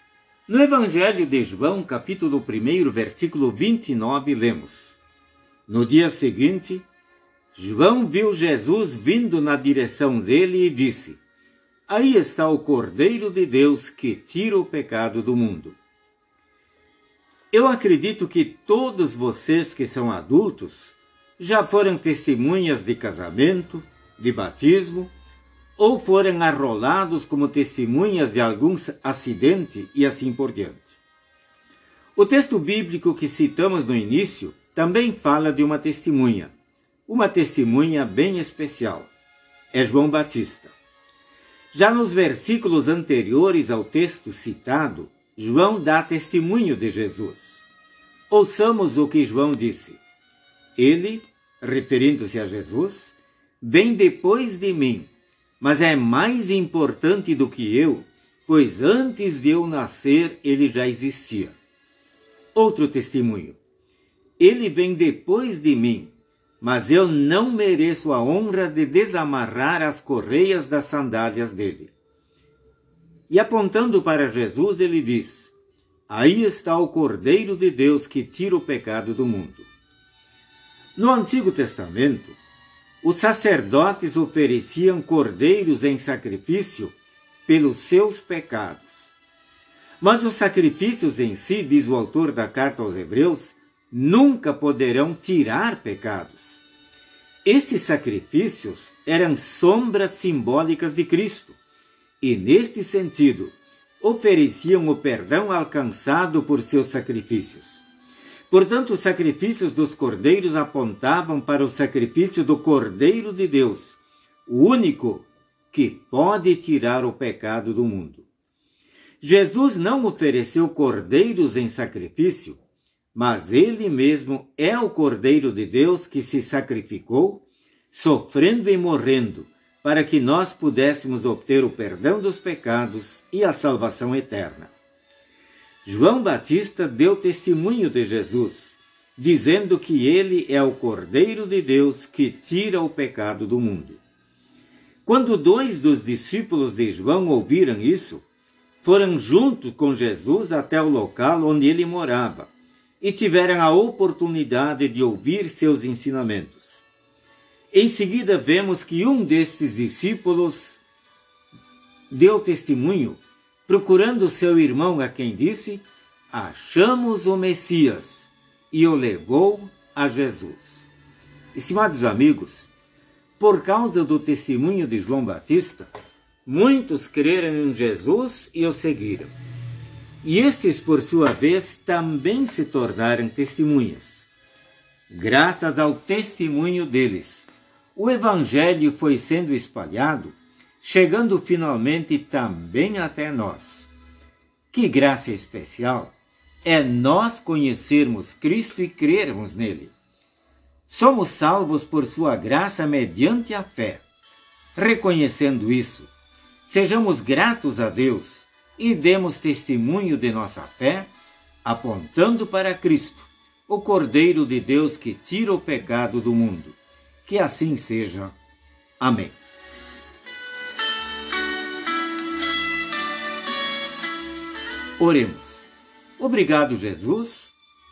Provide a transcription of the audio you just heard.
No Evangelho de João, capítulo 1, versículo 29, lemos: No dia seguinte, João viu Jesus vindo na direção dele e disse: Aí está o Cordeiro de Deus que tira o pecado do mundo. Eu acredito que todos vocês que são adultos já foram testemunhas de casamento, de batismo ou foram arrolados como testemunhas de alguns acidente e assim por diante. O texto bíblico que citamos no início também fala de uma testemunha, uma testemunha bem especial. É João Batista. Já nos versículos anteriores ao texto citado, João dá testemunho de Jesus. Ouçamos o que João disse. Ele, referindo-se a Jesus, vem depois de mim mas é mais importante do que eu, pois antes de eu nascer ele já existia. Outro testemunho. Ele vem depois de mim, mas eu não mereço a honra de desamarrar as correias das sandálias dele. E apontando para Jesus, ele diz: Aí está o Cordeiro de Deus que tira o pecado do mundo. No Antigo Testamento, os sacerdotes ofereciam cordeiros em sacrifício pelos seus pecados. Mas os sacrifícios em si, diz o autor da carta aos Hebreus, nunca poderão tirar pecados. Estes sacrifícios eram sombras simbólicas de Cristo e, neste sentido, ofereciam o perdão alcançado por seus sacrifícios. Portanto, os sacrifícios dos cordeiros apontavam para o sacrifício do Cordeiro de Deus, o único que pode tirar o pecado do mundo. Jesus não ofereceu cordeiros em sacrifício, mas ele mesmo é o Cordeiro de Deus que se sacrificou, sofrendo e morrendo, para que nós pudéssemos obter o perdão dos pecados e a salvação eterna. João Batista deu testemunho de Jesus, dizendo que ele é o Cordeiro de Deus que tira o pecado do mundo. Quando dois dos discípulos de João ouviram isso, foram juntos com Jesus até o local onde ele morava e tiveram a oportunidade de ouvir seus ensinamentos. Em seguida, vemos que um destes discípulos deu testemunho procurando seu irmão a quem disse: Achamos o Messias, e o levou a Jesus. Estimados amigos, por causa do testemunho de João Batista, muitos creram em Jesus e o seguiram. E estes, por sua vez, também se tornaram testemunhas. Graças ao testemunho deles, o Evangelho foi sendo espalhado chegando finalmente também até nós. Que graça especial é nós conhecermos Cristo e crermos nele. Somos salvos por sua graça mediante a fé. Reconhecendo isso, sejamos gratos a Deus e demos testemunho de nossa fé, apontando para Cristo, o Cordeiro de Deus que tira o pecado do mundo. Que assim seja. Amém. Oremos. Obrigado, Jesus,